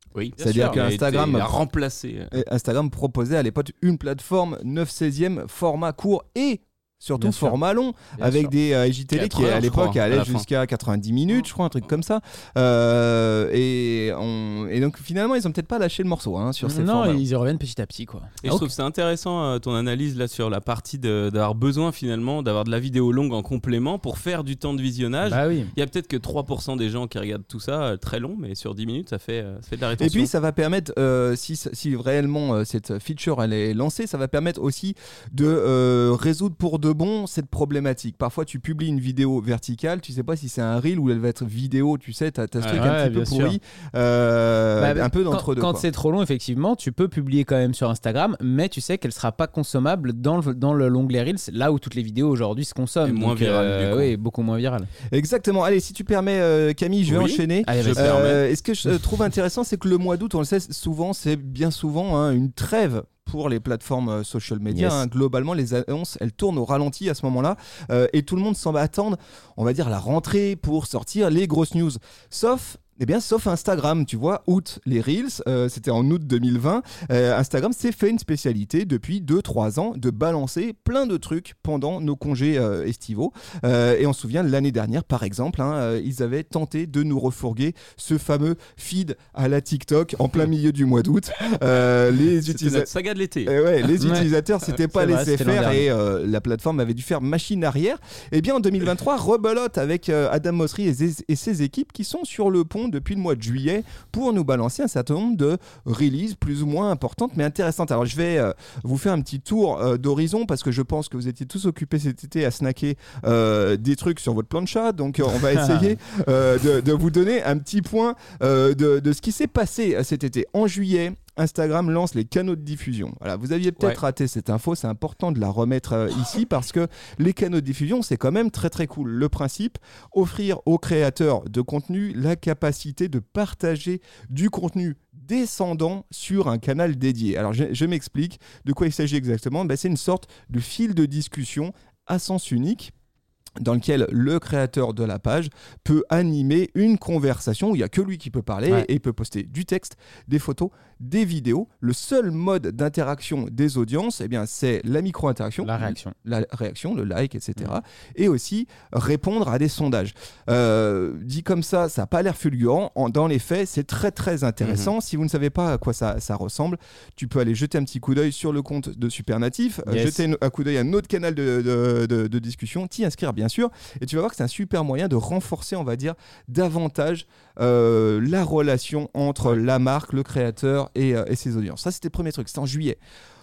Oui. C'est-à-dire a qu'Instagram- été remplacé. Et Instagram proposait à l'époque une plateforme 9 16e format court et surtout Bien sûr. format long Bien avec sûr. des euh, Quatre qui à heures, l'époque allaient jusqu'à 90 minutes je crois un truc comme ça Euh, et, on- et donc finalement ils ont peut-être pas lâché le morceau hein, sur ces non, formats longs. ils y reviennent petit à petit quoi. Et je trouve c'est intéressant euh, ton analyse là sur la partie d'avoir besoin finalement d'avoir de la vidéo longue en complément pour faire du temps de visionnage. Bah oui. Il y a peut-être que 3% des gens qui regardent tout ça euh, très long, mais sur 10 minutes, ça fait, euh, ça fait de la Et rétention. puis ça va permettre, euh, si, si réellement euh, cette feature elle est lancée, ça va permettre aussi de euh, résoudre pour de bon cette problématique. Parfois tu publies une vidéo verticale, tu sais pas si c'est un reel ou elle va être vidéo, tu sais, t'as as ce truc Ouais, un petit peu pourri, euh, Bah, un peu quand- d'entre deux. Quand c'est trop long, effectivement, tu peux publier quand même sur Instagram, mais tu sais qu'elle sera pas consommable dans le dans le l'onglet Reels, là où toutes les vidéos aujourd'hui se consomment. Et moins Donc, euh, du coup. oui, beaucoup moins virales. Exactement. Allez, si tu permets, euh, Camille, je vais Oui. enchaîner. Allez, Je vas-y. permets. Et ce que je trouve intéressant, c'est que le mois d'août, on le sait souvent, c'est bien souvent hein, une trêve pour les plateformes euh, social media. Yes. hein. Globalement, les annonces, elles tournent au ralenti à ce moment-là. Euh, et tout le monde semble attendre, on va dire, la rentrée pour sortir les grosses news. Sauf. Eh bien, sauf Instagram, tu vois, août, les Reels, euh, c'était en août 2020. Euh, Instagram s'est fait une spécialité depuis 2-3 ans de balancer plein de trucs pendant nos congés euh, estivaux. Et on se souvient, l'année dernière, par exemple, hein, ils avaient tenté de nous refourguer ce fameux feed à la TikTok en plein milieu du mois d'août. Les utilisateurs. saga de l'été. Eh ouais, les utilisateurs s'étaient pas laissés faire et la plateforme avait dû faire machine arrière. Et bien en 2023, rebelote avec Adam Mosseri et ses équipes qui sont sur le pont depuis le mois de juillet pour nous balancer un certain nombre de releases plus ou moins importantes mais intéressantes. Alors je vais euh, vous faire un petit tour euh, d'horizon parce que je pense que vous étiez tous occupés cet été à snacker euh, des trucs sur votre plancha. Donc on va essayer de, de vous donner un petit point de, de ce qui s'est passé cet été. En juillet, Instagram lance les canaux de diffusion. Voilà, vous aviez peut-être Ouais. raté cette info, c'est important de la remettre euh, ici parce que les canaux de diffusion, c'est quand même très très cool. Le principe, offrir aux créateurs de contenu la capacité de partager du contenu descendant sur un canal dédié. Alors je, je m'explique de quoi il s'agit exactement? Ben, c'est une sorte de fil de discussion à sens unique dans lequel le créateur de la page peut animer une conversation où il n'y a que lui qui peut parler Ouais. et il peut poster du texte, des photos, des vidéos. Le seul mode d'interaction des audiences, eh bien, c'est la micro-interaction, La réaction. la réaction, le like, etc. Et aussi répondre à des sondages. Euh, dit comme ça, ça n'a pas l'air fulgurant. En- dans les faits, c'est très très intéressant. Mhm. Si vous ne savez pas à quoi ça, ça ressemble, tu peux aller jeter un petit coup d'œil sur le compte de Supernatif, euh, Yes. jeter un coup d'œil à un autre canal de, de- de- de discussion, t'y inscrire bien sûr, et tu vas voir que c'est un super moyen de renforcer, on va dire, davantage euh, la relation entre la marque, le créateur et, euh, et ses audiences. Ça, c'était le premier truc, c'était en juillet.